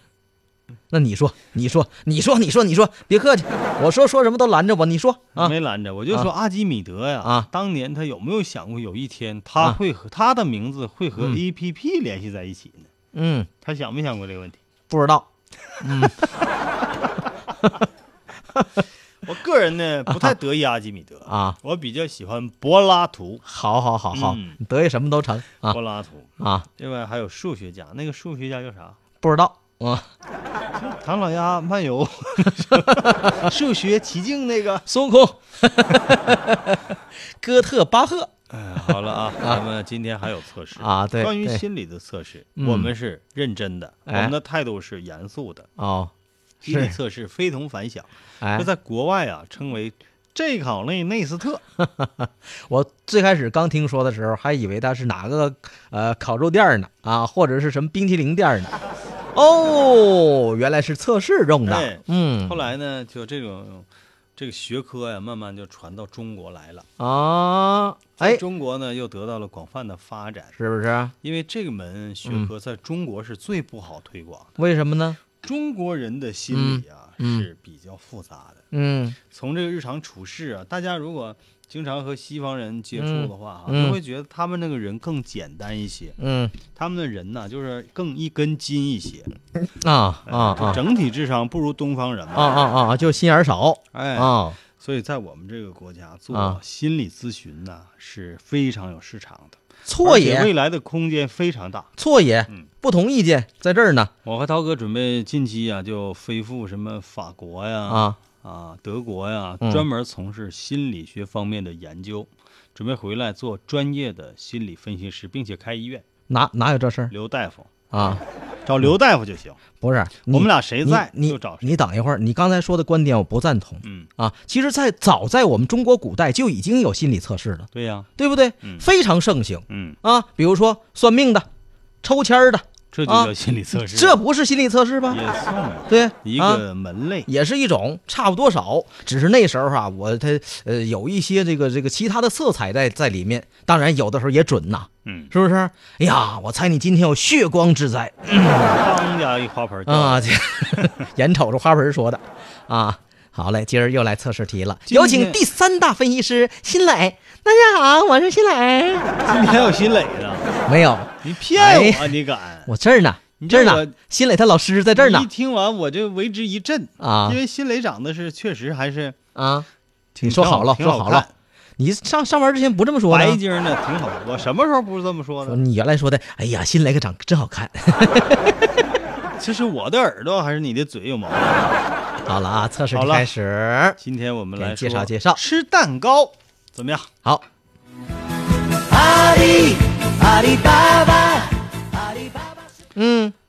那你说，你说，你说，你说，你说，别客气， 我说说什么都拦着我，你说啊，没拦着，我就说阿基米德呀，啊当年他有没有想过有一天啊他会和、他的名字会和嗯 A P P 联系在一起呢？嗯，他想没想过这个问题？不知道，我个人呢不太得意阿基米德啊，我比较喜欢柏拉图，好好好好嗯，你得意什么都成啊柏拉图，啊，另外还有数学家，那个数学家叫啥？不知道啊，唐老鸭漫游， 数学奇境那个。孙悟空， 哥特巴赫哎，好了啊，咱们今天还有测试。啊，对，关于对心理的测试，嗯我们是认真的，我哎们的态度是严肃的。哦，心理是测试非同凡响，哎这，在国外啊称为这考内内斯特。我最开始刚听说的时候，还以为它是哪个呃烤肉店儿呢啊，或者是什么冰淇淋店 儿呢。哦，原来是测试用的。哎嗯后来呢，就这种这个学科呀，慢慢就传到中国来了。啊，在哎，中国呢又得到了广泛的发展，是不是？因为这个门学科在中国是最不好推广的。为什么呢？中国人的心理啊、嗯嗯是比较复杂的，嗯从这个日常处事啊，大家如果经常和西方人接触的话哈、嗯都会觉得他们那个人更简单一些，嗯他们的人呐，就是更一根筋一些，啊啊啊整体智商不如东方人啊嘛。啊啊，就心眼儿少哎，啊。所以在我们这个国家啊做心理咨询呢、是非常有市场的，错而且未也来的空间非常大。错也嗯，不同意见在这儿呢我和涛哥准备近期啊，就飞赴什么法国呀、啊。啊，德国呀，嗯专门从事心理学方面的研究，准备回来做专业的心理分析师，并且开医院。哪哪有这事儿刘大夫，啊？找刘大夫就行。不是，嗯你我们俩谁在你就找谁你。你等一会儿，你刚才说的观点我不赞同。嗯，啊，其实在，早在我们中国古代就已经有心理测试了，对呀，对不对？嗯非常盛行嗯，啊，比如说算命的、抽签儿的，这就啊叫心理测试，这不是心理测试吧？也算吧对，一啊个门类。也是一种，差不多少，只是那时候啊，我它呃有一些这个这个其他的色彩在在里面，当然有的时候也准呐、嗯，是不是？哎呀，我猜你今天有血光之灾当家一花盆儿掉了啊！这 眼瞅着花盆说的啊，好嘞，今儿又来测试题了，今天有请第三大分析师辛磊。大家好，我是辛磊。今天还有新磊呢，没有，你骗哎我啊，呀你敢？我这儿呢你，这儿这呢我，辛磊他老师在这儿你呢一听完我这为之一震啊因为新磊长得是确实还是啊！挺你说好了，挺说好了看，你上上班之前不这么说白的。净儿呢挺好。我什么时候不是这么说说的？你原来说的，哎呀，新来个长真 好看。这是我的耳朵还是你的嘴有毛病？好了啊，测试好题了开始。今天我们给来介说绍介绍吃蛋糕怎么样？好，阿里阿里巴巴，阿里巴巴。嗯